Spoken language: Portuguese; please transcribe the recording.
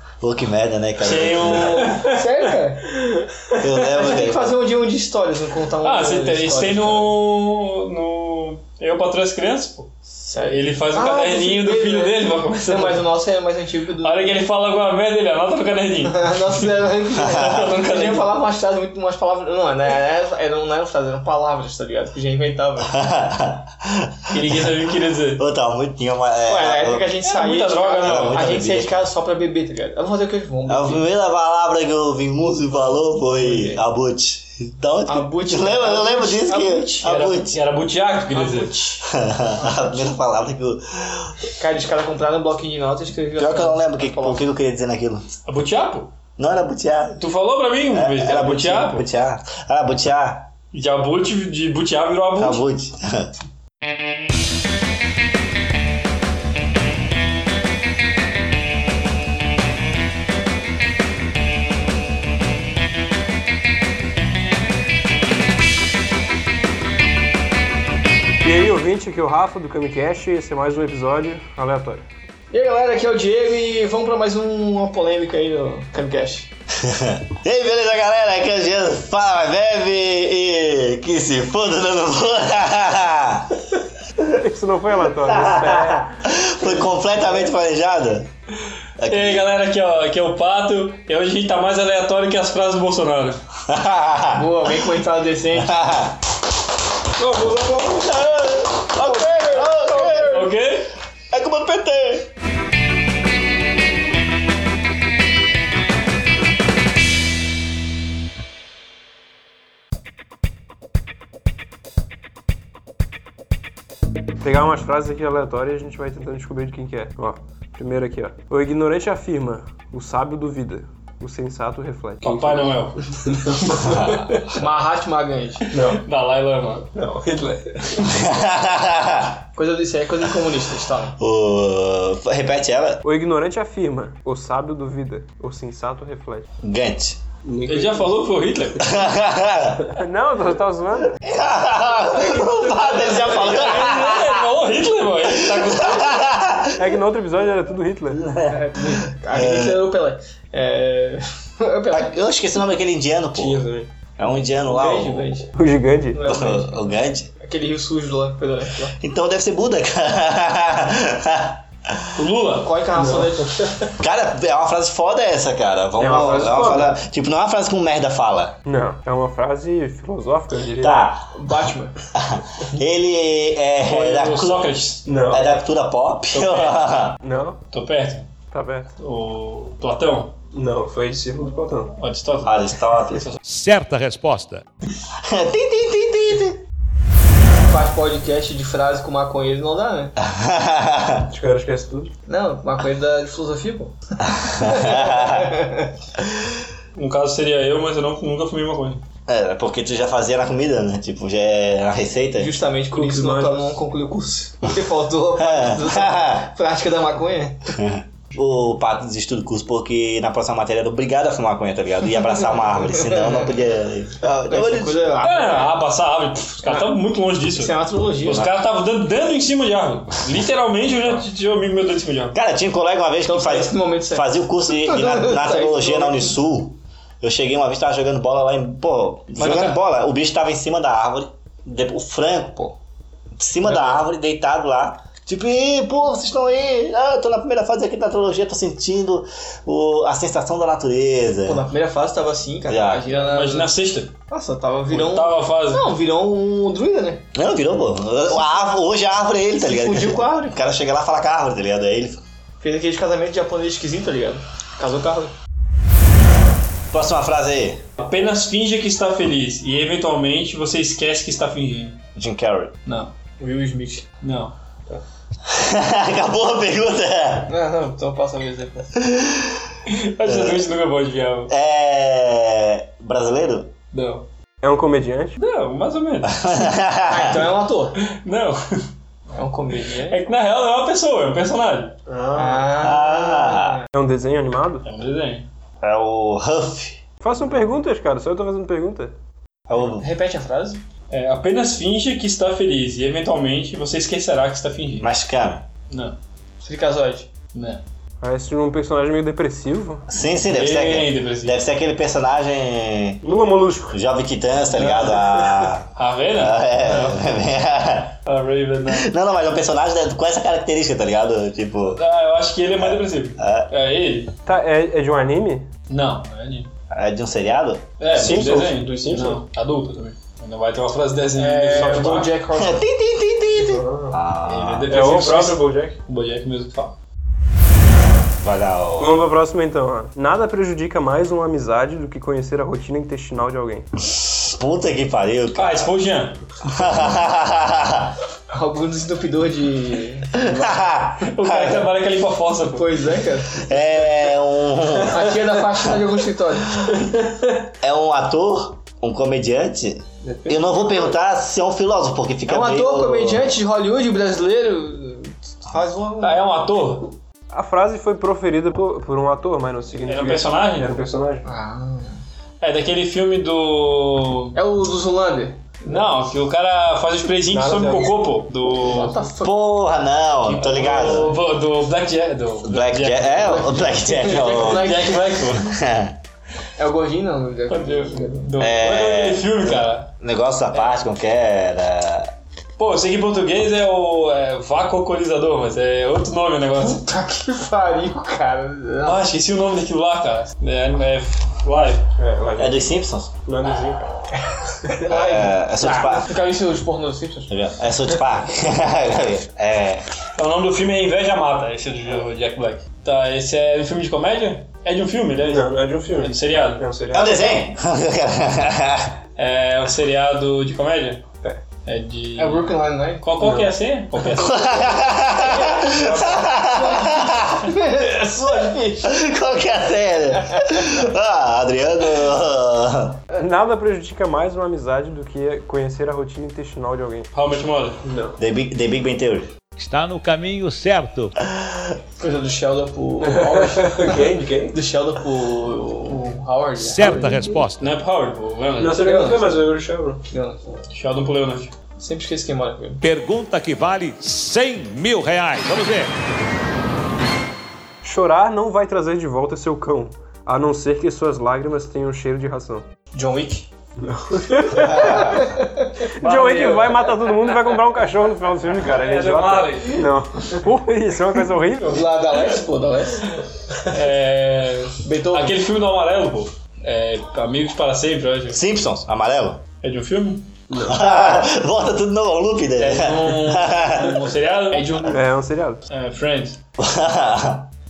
Pô, que merda, né, cara? Tem um. Sério, cara? Eu A gente lembro, tem que cara. fazer um dia um de histórias, não contar um Ah, dia você um de tem, isso tem histórias, no. no. Eu pra três crianças, pô. cara. Ele faz o Ah, caderninho do desse filho jeito, né? dele pra começar. Não, mas o nosso é mais antigo que o do. A hora que ele fala alguma merda, ele anota no caderninho. Nossa, né? Nunca Eu ia lembro. falar umas frases, muito umas palavras. Não, né? era- era- não eram frases, eram palavras, tá ligado? Que a gente inventava. Que ninguém sabia o que queria dizer. Pô, tava muito. Tinha uma. é, Ué, na a- época que a gente Era saía. muita de droga, casa, né? A gente Muita saía de bebida. casa só pra beber, tá ligado? Vamos fazer o que eles vão. A beber. primeira palavra que o Vimuso falou foi abut. Então, Abut, eu lembro, eu lembro disso abut, que. Era, Abut. era butiaco, queria dizer. Abut. a primeira palavra que o. Cara, os caras compraram um bloquinho de notas e escreviam. Pior que eu não lembro o que, Palavra. o que eu queria dizer naquilo. A butiapo? Não era butiá. Tu falou pra mim uma vez, era butiapo? Butiá. Ah, butiá. De abut, de butiá virou abut. Abut. E aí, ouvinte, aqui é o Rafa do Camicast. Esse é mais um episódio aleatório. E aí, galera, aqui é o Diego e vamos pra mais um- uma polêmica aí no Camcast. E aí, beleza, galera? Aqui é o Jean Fala, bebe e que se foda, né, não vou. Isso não foi aleatório. isso é- Foi completamente planejado. E aí galera, aqui, ó, aqui é o Pato. E hoje a gente tá mais aleatório que as frases do Bolsonaro. Boa, alguém comentado decente. ok, ok. Ok? É culpa do PT. pegar umas frases aqui aleatórias e a gente vai tentando descobrir de quem que é. Ó, primeiro aqui, ó. O ignorante afirma, o sábio duvida, o sensato reflete. Papai Noel. Mahatma Gandhi. Dalai Lama. Não, Hitler. Coisa disso aí é coisa de comunista, tá? o... Repete ela. O ignorante afirma, o sábio duvida, o sensato reflete. Gant. Ele já falou que foi o Hitler? Não, tu tava zoando? o padre já falou. Ele falou Hitler, mano. é Ele tá com... É que no outro episódio era tudo Hitler. A gente é o Pelé. É. É o Pelé. Eu esqueci o nome daquele indiano, pô. É um indiano lá, Gandhi, o... Gandhi. O gigante. Não é o Gandhi. O Gandhi? Aquele rio sujo lá, coisa lá. Então deve ser Buda, cara. O Lula. Qual é a encarnação dele? Cara, é uma frase foda essa, cara. Vamos, É uma frase foda. frase- Tipo, não é uma frase que um merda fala. Não, é uma frase filosófica, eu diria. Tá. Batman. Ele é. Foi da o Sócrates. Não. é da cultura pop. Não? Tô perto. Tá perto. O Platão. Não, foi discípulo do Platão. O Aristóteles. Aristóteles. Certa resposta. Tim, tim, tim, tim, tim. Faz podcast de frase com maconheiro não dá, né? Os caras esquecem tudo. Não, maconheiro da de filosofia, pô. No caso seria eu, mas eu não, nunca fumei maconha. É, porque tu já fazia na comida, né? Tipo, já é na receita. Justamente por Cookies isso não, pra mágicos. não concluir o curso. Porque faltou a parte do- É. prática da maconha. o Pato desistiu do curso porque na próxima matéria era obrigado a fumar maconha, tá ligado? E abraçar uma árvore, senão não podia. Ah, então Essa ele- coisa, É, ah, ah, passar árvore. Pff, Os caras estão muito longe disso. isso é uma trilogia. Os caras estavam dando, dando em cima de árvore. Literalmente, eu já tinha um amigo meu dando em cima de é- árvore. Cara, tinha um colega uma vez que Então, fazia, esse momento sério. fazia o curso de, de na- natologia na Unisul. Eu cheguei uma vez, tava jogando bola lá em. Pô, jogando cara. bola, o bicho tava em cima da árvore. de- o Franco, pô. Em cima da árvore, deitado lá. Tipo, "Ih, pô, vocês estão aí. Ah, eu tô na primeira fase aqui da natologia, tô sentindo o- a sensação da natureza. Pô, na primeira fase tava assim, cara. Já. tá- Imagina na... Mas na sexta, Nossa, tava virou um... oitava fase. Não, virou um druida, né? Não, virou, pô. A árvore- hoje a árvore é ele, tá ligado? Fugiu com a árvore. O cara chega lá e fala com a árvore, tá ligado? É ele. Fez aquele casamento japonês esquisito, tá ligado? Casou Carlos. Próxima frase aí, Apenas finja que está feliz e eventualmente você esquece que está fingindo. Jim Carrey. Não, Will Smith. não. Acabou a pergunta. Não, não, então passa a vez depois. É. Mas Jesus nunca pode viajar. É. Brasileiro? Não. É um comediante? Não, mais ou menos. Ah, então é um ator. Não. É um comediante. É que na real não é uma pessoa, é um personagem. Ah, Ah, É um desenho animado? É um desenho. é o Huff. Façam perguntas, cara. Só eu tô fazendo pergunta. É o... Repete a frase. É, apenas finja que está feliz e eventualmente você esquecerá que está fingindo. Mas, cara, Não, né? Fricazoide. não. Parece um personagem meio depressivo. Sim, sim, deve ser, Bem aquele, depressivo. deve ser aquele personagem Lula Molusco. Jovem Titãs, tá ligado? A... A Ah, Rena? é. É. A Raven, tá não. Não, não, mas é um personagem né, com essa característica, tá ligado? Tipo. Ah, eu acho que ele é mais depressivo. Ah. É. É ele? Tá, é, é de um anime? Não, não é ele. É de um seriado? É, Simpsons? do desenho. Dos Simpsons? Não, adulto também. Ainda vai ter uma frase desenho. É, do o South Park. Bojack Horseman. Tim, tim, tim, tim, tim. Ele Ah, É o depressivo, próprio Bojack. O Bojack mesmo que fala. vai dar o. Vamos pra próxima então. ó. Nada prejudica mais uma amizade do que conhecer a rotina intestinal de alguém. Puta que pariu, Ah, esse foi o Jean. cara. Algum desentupidor de... O cara tá que trabalha com a limpa fossa, pô. Pois é, cara. é um. Aqui é da faxina de algum escritório. É um ator, um comediante. Eu não vou perguntar se é um filósofo, porque fica É um meio- ator, comediante de Hollywood brasileiro. Faz uma. Ah, é um ator? A frase foi proferida por, por um ator, mas não significa. Era um personagem? Era um personagem. Ah. É daquele filme do. É o do Zulander. Não, que o cara faz o sprayzinho que Nada some a ver. Tá cocô, pô. Do. What the fuck? Porra, não, Tipo, tô ligado. Do, do Black Jack. Do Black Jack. É, o Black Jack. é o- Black- Jack Black, pô. É o gordinho, não. Do... É. É... aquele filme, cara. Negócio à parte, como que é? era? Pô, eu sei que em português é o. É, vacocolizador, mas é outro nome o negócio. Puta Tá que pariu, cara. Não. Ah, esqueci o nome daquilo lá, cara. É, é live. É, lá É dos Simpsons? no anozinho, cara. É, é Ah, South Park. Fica isso os pornôs Simpsons. Tá ligado? É South Park. é. O nome do filme é Inveja Mata, esse é do Jack Black. Tá, esse é um filme de comédia? É de um filme, né? Não, é de um É filme. do seriado. É um É um seriado. desenho? É um seriado de comédia? É. É de. É o Brooklyn Nine-Nine. Qual, qual que é a senha? Qual que é a senha? É sua, bicho. Qual que é a série? Ah, Adriano. É, Nada prejudica mais uma amizade do que conhecer a rotina intestinal de alguém. How Much Mother. Não. The Big, The Big Bang Theory. Está no caminho certo. Coisa do Sheldon pro Howard. Quem? De quem? Do Sheldon pro pro Howard. Certa resposta. Não é Power, pô. Não, Leonard. você não foi, é, mas eu lembro do Não, Sheldon pro Leonard. Sempre esqueço quem mora com ele. Pergunta que vale 100 mil reais. Vamos ver. Chorar não vai trazer de volta seu cão, a não ser que suas lágrimas tenham cheiro de ração. John Wick. John Wick vai matar todo mundo e vai comprar um cachorro no final do filme, cara. Ele é idiota. Não. Pô, isso é uma coisa horrível. Lá da Leste, pô, da Leste. É. Beethoven. Aquele filme do Amarelo, pô. É, Amigos para Sempre, eu acho. Simpsons, amarelo. É de um filme? Volta tudo no loop, né? É de um, um seriado? É de um. É um seriado. É, Friends.